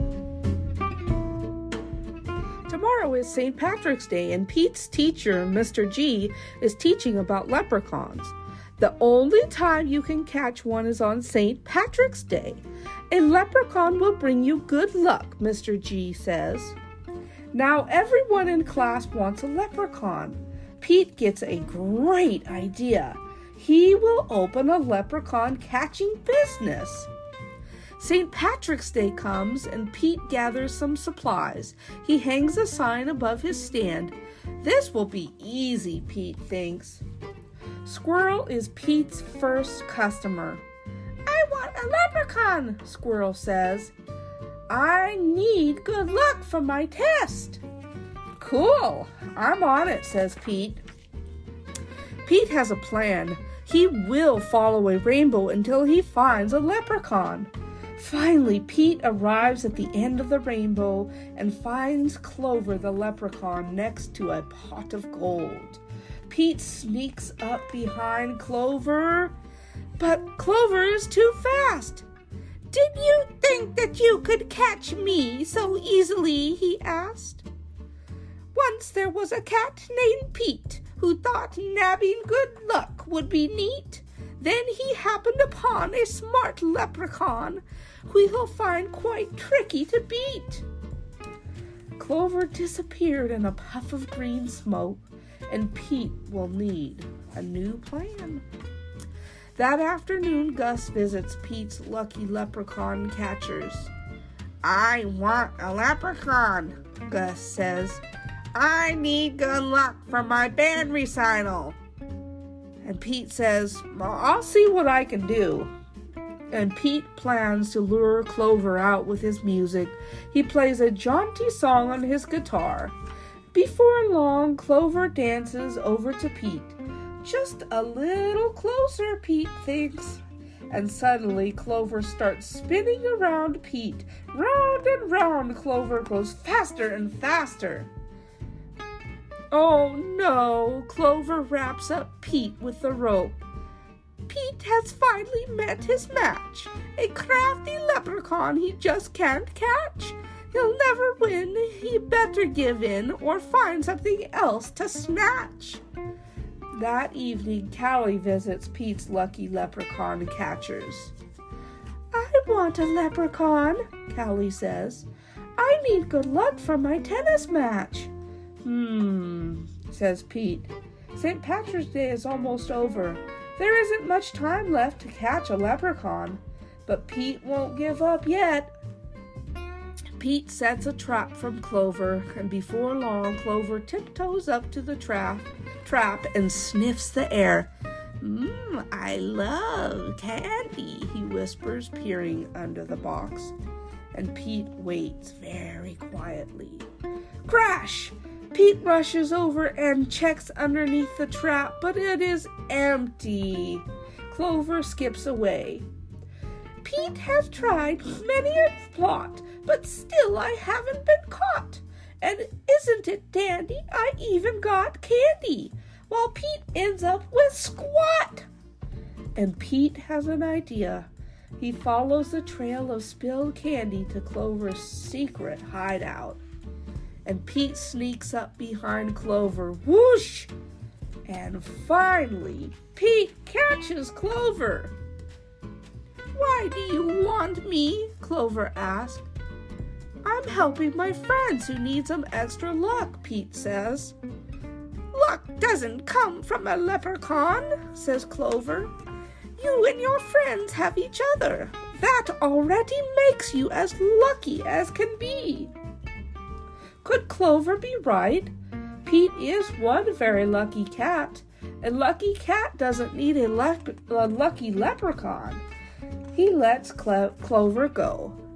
Tomorrow is St. Patrick's Day, and Pete's teacher, Mr. G, is teaching about leprechauns. The only time you can catch one is on St. Patrick's Day. A leprechaun will bring you good luck, Mr. G says. Now, everyone in class wants a leprechaun. Pete gets a great idea. He will open a leprechaun catching business. St. Patrick's Day comes and Pete gathers some supplies. He hangs a sign above his stand. This will be easy, Pete thinks. Squirrel is Pete's first customer. I want a leprechaun, Squirrel says. I need good luck for my test. Cool, I'm on it, says Pete. Pete has a plan. He will follow a rainbow until he finds a leprechaun. Finally, Pete arrives at the end of the rainbow and finds Clover the leprechaun next to a pot of gold. Pete sneaks up behind Clover, but Clover is too fast. Did you think that you could catch me so easily? he asked. Once there was a cat named Pete who thought nabbing good luck would be neat. Then he happened upon a smart leprechaun who he'll find quite tricky to beat. Clover disappeared in a puff of green smoke, and Pete will need a new plan. That afternoon, Gus visits Pete's lucky leprechaun catchers. I want a leprechaun, Gus says. I need good luck for my band recital. And Pete says, I'll see what I can do. And Pete plans to lure Clover out with his music. He plays a jaunty song on his guitar. Before long, Clover dances over to Pete. Just a little closer, Pete thinks. And suddenly, Clover starts spinning around Pete. Round and round, Clover goes faster and faster. Oh no! Clover wraps up Pete with the rope. Pete has finally met his match. A crafty leprechaun he just can't catch. He'll never win. He better give in or find something else to snatch. That evening, Callie visits Pete's lucky leprechaun catchers. I want a leprechaun, Callie says. I need good luck for my tennis match. Hmm, says Pete. St. Patrick's Day is almost over. There isn't much time left to catch a leprechaun, but Pete won't give up yet. Pete sets a trap from Clover, and before long, Clover tiptoes up to the trap, trap and sniffs the air. Mmm, I love candy, he whispers, peering under the box. And Pete waits very quietly. Crash! Pete rushes over and checks underneath the trap, but it is empty. Clover skips away. Pete has tried many a plot, but still I haven't been caught. And isn't it dandy? I even got candy, while Pete ends up with squat. And Pete has an idea. He follows the trail of spilled candy to Clover's secret hideout and Pete sneaks up behind Clover. Whoosh! And finally, Pete catches Clover. Why do you want me? Clover asked. I'm helping my friends who need some extra luck, Pete says. Luck doesn't come from a leprechaun, says Clover. You and your friends have each other. That already makes you as lucky as can be. Could Clover be right? Pete is one very lucky cat. A lucky cat doesn't need a, a lucky leprechaun. He lets Clo- Clover go.